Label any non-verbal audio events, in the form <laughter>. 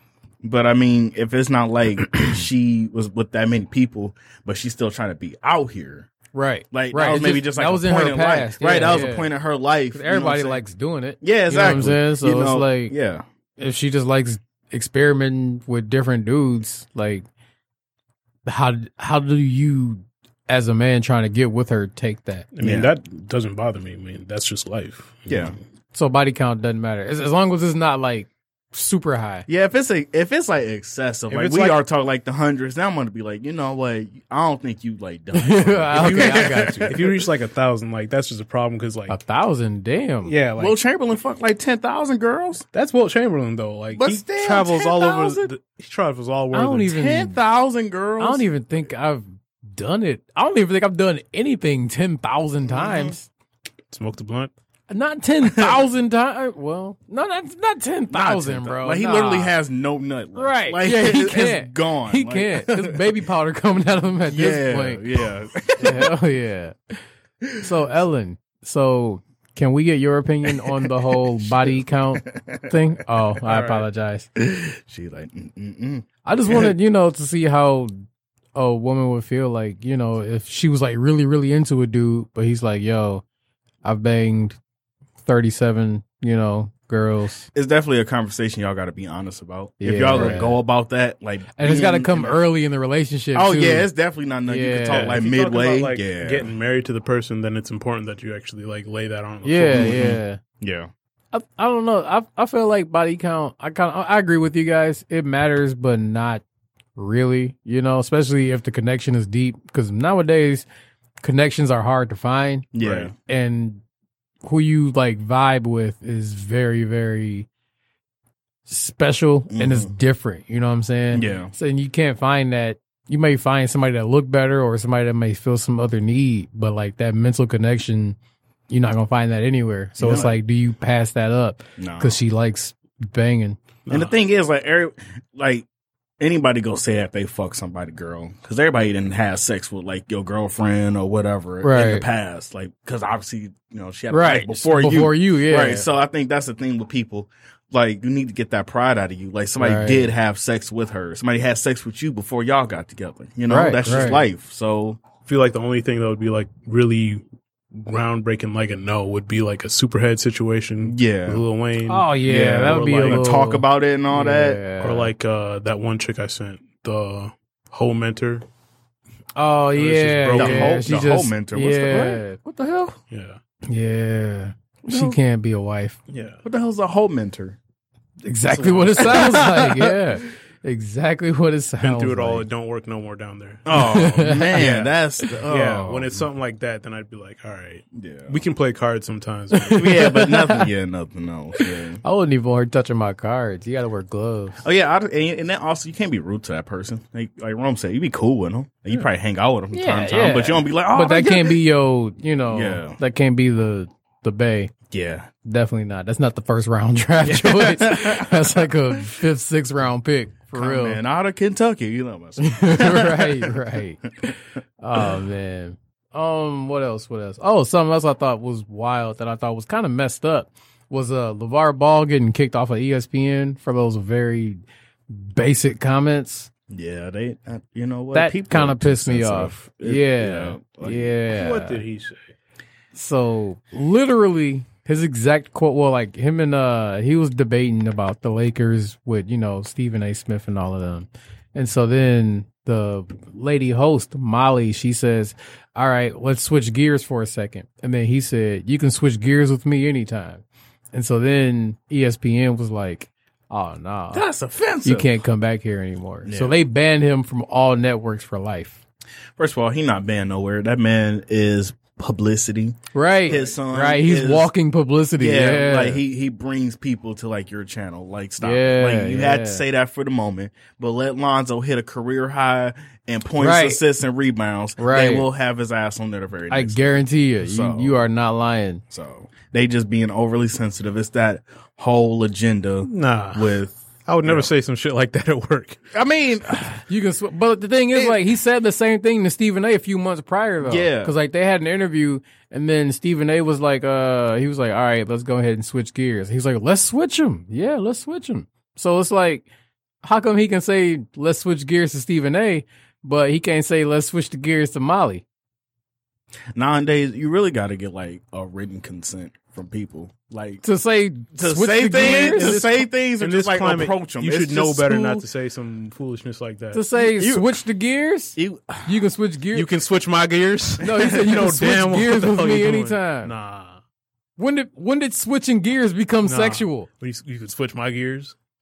But I mean, if it's not like <clears throat> she was with that many people, but she's still trying to be out here, Right, like right. that was It's maybe just- just, like a was in point her in past, life, yeah, right? That was yeah. a point in her life. 'Cause you know what I'm Everybody saying? likes doing it. yeah, you know what I'm exactly. saying? So You it's know, like- yeah, If she just likes experimenting with different dudes, like how how do you, as a man trying to get with her, take that? I mean, Yeah. that doesn't bother me. I mean, that's just life. yeah. So body count doesn't matter as, as long as it's not like super high. Yeah, if it's a, if it's like excessive, If like it's we like- are talking like the hundreds, now I'm gonna be like, you know what? I don't think you like <laughs> done. okay, <laughs> I got you. if you reach like a thousand, like that's just a problem because like, A thousand, damn. yeah, like Will Chamberlain fucked like ten thousand girls. that's Wilt Chamberlain though. Like But he still, travels all over. 10,000? The, he travels all over. I don't the even. Ten thousand girls. Hmm. I don't even think I've done it. I don't even think I've done anything ten thousand Mm-hmm. times. smoke the blunt. Not ten thousand <laughs> times. Well, no, not not ten thousand, bro. Like he Nah. literally has no nut. Left. Right. <laughs> Like Yeah, he <laughs> it's- can't. It's gone. He Like- <laughs> can't. There's baby powder coming out of him at yeah. this point. <laughs> Yeah. Hell yeah. So Ellen, so can we get your opinion on the <laughs> whole body count thing? Oh, I apologize. She's like, mm, mm, mm. I just wanted, you know, to see how a woman would feel like, you know, if she was like really, really into a dude, but he's like, yo, I've banged 37, you know, girls. it's definitely a conversation y'all got to be honest about. if Yeah, y'all gonna right. go about that, like, And it's got to being come in a- early in the relationship. Oh too. yeah, it's definitely not nothing you can Yeah. talk like If you talk about, midway. like, yeah. getting married to the person, then it's important that you actually like lay that on. the Yeah, floor. yeah. yeah. I, I don't know. I I feel like body count. I kind of I agree with you guys. It matters, but not really. You know, especially if the connection is deep. Because nowadays, connections are hard to find, Yeah. Right. and who you like vibe with is very very special and it's Mhm. different. You know what I'm saying? Yeah. So and you can't find that. You may find somebody that look better or somebody that may feel some other need, but like that mental connection, you're not gonna find that anywhere. So You're it's not. like, do you pass that up No. because she likes banging? And the thing is, like, every, like anybody go say that they fuck somebody girl because everybody didn't have sex with like your girlfriend or whatever in Right. the past, like because obviously you know she had Right right before, before you, you, yeah. right. So I think that's the thing with people. Like you need to get that pride out of you. Like somebody Right. did have sex with her. Somebody had sex with you before y'all got together. You know Right, that's right. just life. So I feel like the only thing that would be like really groundbreaking, like a no, would be like a superhead situation. With yeah, Lil Wayne. oh yeah, Yeah, that or would be a like- little, talk about it and all that. Yeah. Or like uh, that one chick I sent, the whole mentor. oh she's yeah, broken. yeah. The whole- she the whole just mentor. What's the- yeah, What the hell? Yeah. yeah. She can't be a wife. Yeah. What the hell's a <laughs> whole mentor? Exactly what it sounds <laughs> like. Yeah. Exactly what it sounds Been through it all. like. It don't work no more down there. Oh man, that's the, <laughs> oh. yeah. When it's something like that, then I'd be like, all right, yeah. we can play cards sometimes. <laughs> yeah, <laughs> but nothing. Yeah, nothing else. Yeah. I wouldn't even want her touching my cards. You got to wear gloves. Oh yeah, I, and, and then also you can't be rude to that person. Like, like Rome said, you be cool with them. Like, you probably hang out with them from Yeah, time to time, yeah. but you don't be like, oh, but that yeah. can't be your, you know, Yeah. that can't be the the bay. Yeah, Definitely not. That's not the first round <laughs> draft choice. That's like a fifth, sixth round pick for real. man, out of Kentucky, you know. What <laughs> I'm right, right. Oh man. Um, what else? What else? Oh, something else I thought was wild that I thought was kind of messed up was uh LeVar Ball getting kicked off of E ESPN for those very basic comments. yeah, they. Uh, you know what? that people kind are of too pissed me sensitive. off. It- yeah, you know, like, yeah. What did he say? So literally his exact quote well like him and uh he was debating about the Lakers with, you know, Stephen A. Smith and all of them. And so then the lady host, Molly, she says, All right, let's switch gears for a second. And then he said, You can switch gears with me anytime. And so then E ESPN was like, Oh no. That's offensive. you can't come back here anymore. So Yeah. they banned him from all networks for life. First of all, he not banned nowhere. That man is publicity. Right. His son right. He's is- walking publicity. Yeah, Yeah. like he he brings people to like your channel. Like stop. Yeah, like you had to yeah. say that for the moment, but let Lonzo hit a career high and points, Right. assists, and rebounds. Right. they will have his ass on there the very I next. guarantee you, So- you, you are not lying. so they just being overly sensitive. It's that whole agenda Nah. with. I would never say some shit like that at work. I mean, You can, sw- but the thing is, like he said the same thing to Stephen A. a few months prior, though. Yeah. because like they had an interview, and then Stephen A. was like, uh, he was like, all right, let's go ahead and switch gears. He's like, let's switch him. Yeah, let's switch him. So it's like, how come he can say let's switch gears to Stephen A. But he can't say let's switch the gears to Molly. nowadays you really got to get like a written consent from people. Like To say to switch say the things, to gears, say things, In and this just like climate, approach them. you should know better not to say some foolishness like that. to say You- switch the gears. You, You can switch gears. You can switch my <laughs> gears. No, he <laughs> said you can switch well gears what the with hell me you doing. anytime. Nah, When did when did switching gears become Nah. sexual? But you, you can switch my gears.